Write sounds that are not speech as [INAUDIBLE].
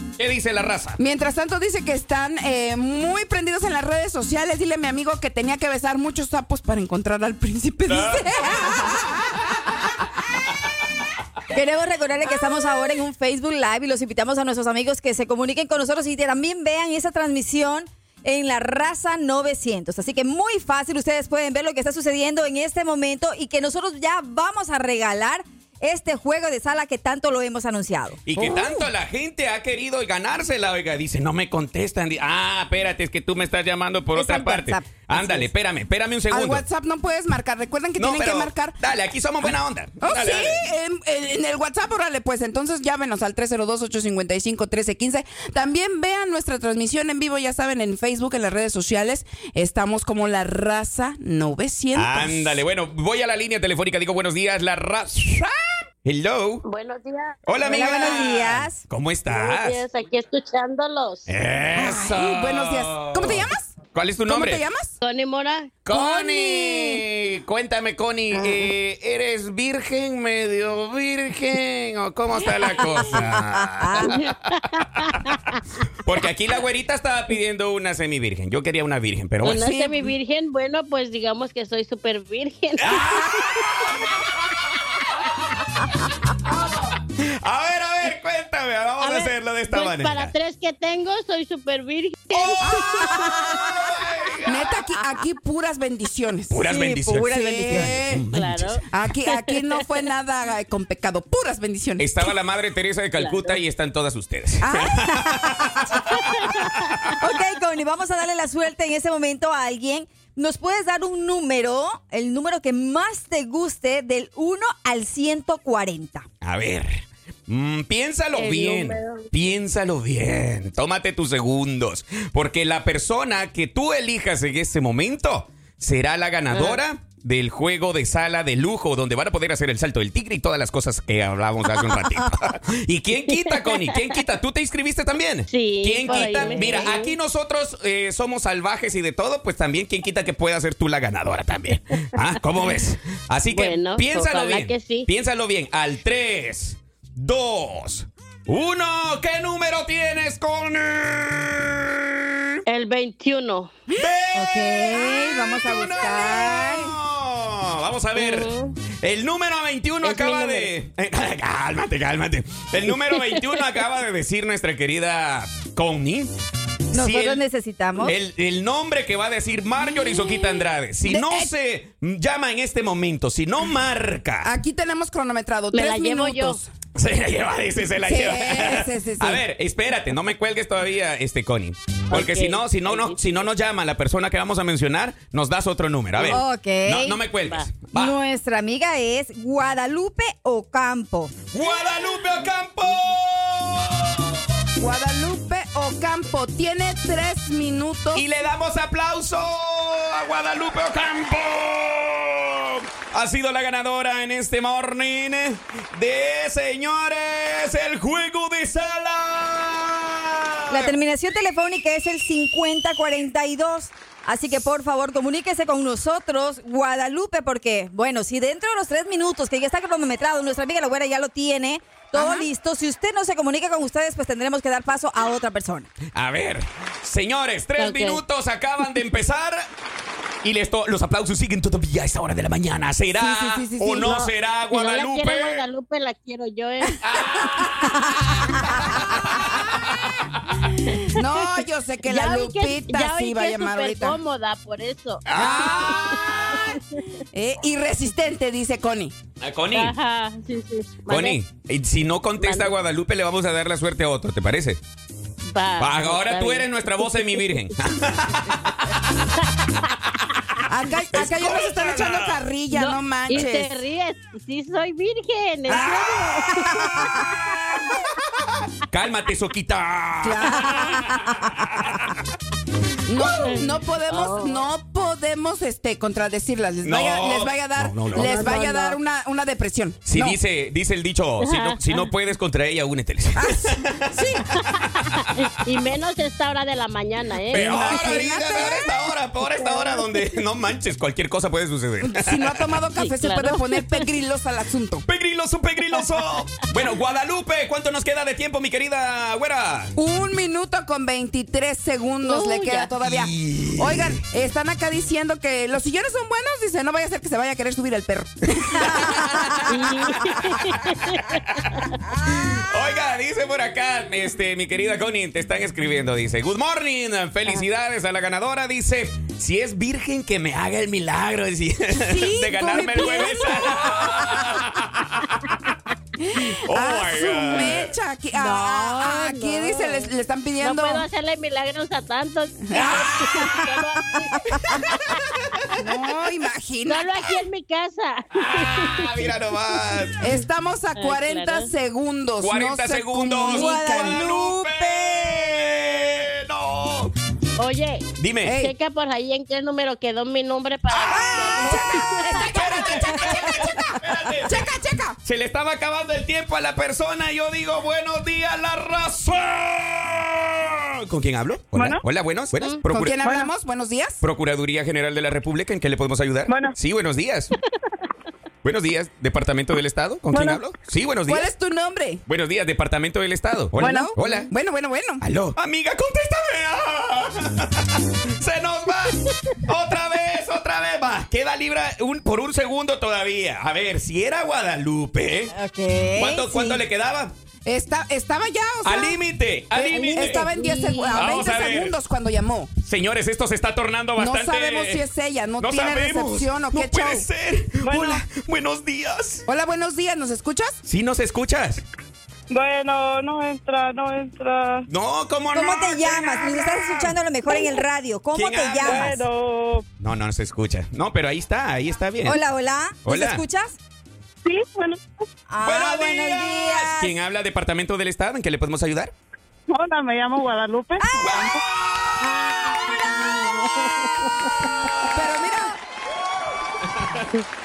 ¿qué dice la raza? Mientras tanto dice que están eh, muy prendidos en las redes sociales. Dile a mi amigo que tenía que besar muchos sapos para encontrar al príncipe. Ah, dice. Queremos recordarles que estamos ahora en un Facebook Live y los invitamos a nuestros amigos que se comuniquen con nosotros y que también vean esa transmisión en la raza 900. Así que muy fácil, ustedes pueden ver lo que está sucediendo en este momento y que nosotros ya vamos a regalar este juego de sala que tanto lo hemos anunciado. Y que tanto la gente ha querido ganársela, oiga, dice, no me contestan. Di- Ah, espérate, es que tú me estás llamando por Es otra al parte. WhatsApp, así Ándale, es. espérame, espérame un Al segundo. WhatsApp no puedes marcar. Recuerden que No, tienen pero que marcar. Dale, aquí somos buena onda. Oh, Dale, sí, dale. En, en- en el WhatsApp, órale, pues entonces llámenos al 302-855-1315. También vean nuestra transmisión en vivo, ya saben, en Facebook, en las redes sociales. Estamos como la raza 900. Ándale, bueno, voy a la línea telefónica, digo buenos días, la raza. Hello. Buenos días. Hola, amiga. buenos días. ¿Cómo Buenos estás? Eh. días, aquí escuchándolos. Eso. Ay, buenos días. ¿Cómo te llamas? ¿Cuál es tu ¿Cómo nombre? te llamas? Tony Mora, Connie, cuéntame Connie, Ah. eh, ¿eres virgen, medio virgen o cómo está la [LAUGHS] cosa? Porque aquí la güerita estaba pidiendo una semi virgen, yo quería una virgen, pero bueno. una semi virgen, bueno, pues digamos que soy súper virgen. Ah, A ver, a ver, cuéntame, [LAUGHS] vamos a, ver, hacerlo de esta pues manera. Oh, Para tres que tengo, soy súper virgen. Neta, aquí, aquí puras bendiciones. Puras Sí, bendiciones. puras Sí. bendiciones. [LAUGHS] Claro. Aquí, aquí no fue nada eh, con pecado, puras bendiciones. Estaba la madre Teresa de Calcuta y están todas ustedes. Ah. Ok, Connie, vamos a darle la suerte en ese momento a alguien. ¿Nos puedes dar un número, el número que más te guste, del 1 al 140? A ver, Mm, piénsalo El bien, número. piénsalo bien, tómate tus segundos, porque la persona que tú elijas en este momento será la ganadora del juego de sala de lujo, donde van a poder hacer el salto del tigre y todas las cosas que hablábamos hace un ratito. [LAUGHS] ¿Y quién quita, Connie? ¿Quién quita? ¿Tú te inscribiste también? Sí, ¿Quién por ahí quita? me Mira, inscribí. aquí nosotros eh, somos salvajes y de todo, pues también quién quita que pueda ser tú la ganadora también. ¿Ah? ¿Cómo ves? Así que Bueno, piénsalo ojalá bien. que sí. Piénsalo bien. Al 3, 2, 1. ¿Qué número tienes, Connie? El 21. Ok, vamos a buscar. ¡No! Vamos a ver. Ujú. El número 21 Es acaba mi de. [LAUGHS] cálmate, cálmate. El número [LAUGHS] 21 acaba de decir nuestra querida Connie. Si Nosotros el- necesitamos. El, el nombre que va a decir Marjorie Soquita Andrade. Si De- no eh. se llama en este momento, si no marca, Aquí tenemos cronometrado. Me tres la llevo minutos. [LAUGHS] se la lleva, dice, se la Sí, lleva. sí, sí, sí. A ver, espérate, no me cuelgues todavía, este Connie. Porque Ok. si no, si no, no, si no nos llama la persona que vamos a mencionar, nos das otro número. A ver. Ok. No, no me cuelgues. Va. Nuestra amiga es Guadalupe Ocampo. Guadalupe Ocampo. Guadalupe Ocampo tiene tres minutos. Y le damos aplauso a Guadalupe Ocampo. Ha sido la ganadora en este morning de señores el juego de sala. La terminación telefónica es el 5042. Así que por favor comuníquese con nosotros, Guadalupe, porque, bueno, si dentro de los tres minutos que ya está cronometrado, nuestra amiga la güera ya lo tiene, todo Ajá. listo. Si usted no se comunica con ustedes, pues tendremos que dar paso a otra persona. A ver, señores, tres Ok. minutos acaban de empezar. Y les to- los aplausos siguen todavía a esta hora de la mañana. ¿Será Sí, sí, sí, sí, o sí. no, No, será Si Guadalupe? Ah, no la quiero Guadalupe, la quiero yo. eh. [LAUGHS] No, yo sé que [LAUGHS] Ya la vi que- Lupita ya sí vi va a que es llamar súper ahorita. cómoda, por eso. ¡Ah! Eh, irresistente, dice Connie. Ah, Connie. Ajá, sí, sí. Connie, Vale. y si no contesta Mande. Guadalupe, le vamos a dar la suerte a otro, ¿te parece? Va, Va, Ah, está Ahora tú bien. eres nuestra voz de mi virgen. Acá, acá ya nos están echando carrilla, no, Y te manches. ríes. Sí, soy virgen. en Ah. Cálmate, Soquita. No, no podemos, Oh. no podemos este contradecirlas. Les No. vaya, les vaya a dar, No, no, no. les No, vaya a no, dar no. una, una depresión. Si No. dice, dice el dicho, si no, si no puedes contra ella, [LAUGHS] únetele. serio. [LAUGHS] Y menos esta hora de la mañana, ¿eh? Peor, ahorita, peor esta hora, peor esta hora donde no manches, cualquier cosa puede suceder. Si no ha tomado café, se claro. puede poner pegrilos al asunto. [LAUGHS] ¡Pegriloso, pegriloso! Bueno, Guadalupe, ¿cuánto nos queda de tiempo, mi querida güera? Un minuto con 23 segundos Uy, le queda ya. todavía. Y- Oigan, están acá diciendo que los sillones son buenos. Dice, no vaya a ser que se vaya a querer subir el [LAUGHS] perro. [LAUGHS] Oiga, dice por acá, este, mi querida Connie, te están escribiendo, dice, Good morning, felicidades a la ganadora, dice, si es virgen que me haga el milagro dice, [LAUGHS] de ganarme el jueves. oh a my su God. mecha. Aquí, a- a- a- aquí dice, les- le, están No pidiendo. puedo hacerle milagros a [LAUGHS] tantos. No, Solo imagínate. aquí en mi casa. Ah, [LAUGHS] mira nomás. Estamos a 40 claro. segundos. no 40 se segundos. comunican. Guadalupe. No. Oye, Dime. Ah, Ey. Ah, checa por ahí en qué número quedó mi nombre para. Espérate, espérate. Checa, checa. Se le estaba acabando el tiempo a la persona y yo digo, buenos días, la razón. ¿Con quién hablo? Hola, Bueno. Hola buenos. buenas. Mm. ¿Con Procura- quién hablamos? Buenos días. Procuraduría General de la República, ¿en qué le podemos ayudar? Bueno. Sí, buenos [LAUGHS] días. buenos días, Departamento del Estado. ¿Con quién Bueno. hablo? Sí, buenos días. ¿Cuál es tu nombre? Buenos días, Departamento del Estado. Hola. Bueno. Hola. Bueno, bueno, bueno. Aló. Amiga, [LAUGHS] contéstame. Ah. Se nos va. Otra vez, otra vez. Va. Queda libre un, por un segundo todavía. A ver, si era Guadalupe. Ok. ¿Cuánto, sí. cuánto le quedaba? Está, estaba ya, o sea, eh, al límite, al límite. estaba en 10 segu- a Vamos 20 a ver. segundos cuando llamó. Señores, esto se está tornando bastante. eh, No sabemos si es ella, no, tiene sabemos. recepción o No qué show. puede ser. Bueno. Hola, buenos días. Hola, buenos días, ¿nos escuchas? ¿Sí nos escuchas? Bueno, no entra, no entra. No, ¿cómo, no? ¿Cómo te llamas? Nos estás escuchando a lo mejor en el radio. ¿Cómo ¿Quién te habla? llamas? Pero No, no, no se escucha. No, pero ahí está, ahí está bien. Hola, hola. ¿Nos Hola. escuchas? Sí, bueno. Ah, ¡Buenos buenos días! días. ¿Quién habla? ¿Departamento del Estado? ¿En qué le podemos ayudar? Hola, me llamo [LAUGHS] Guadalupe. Pero mira,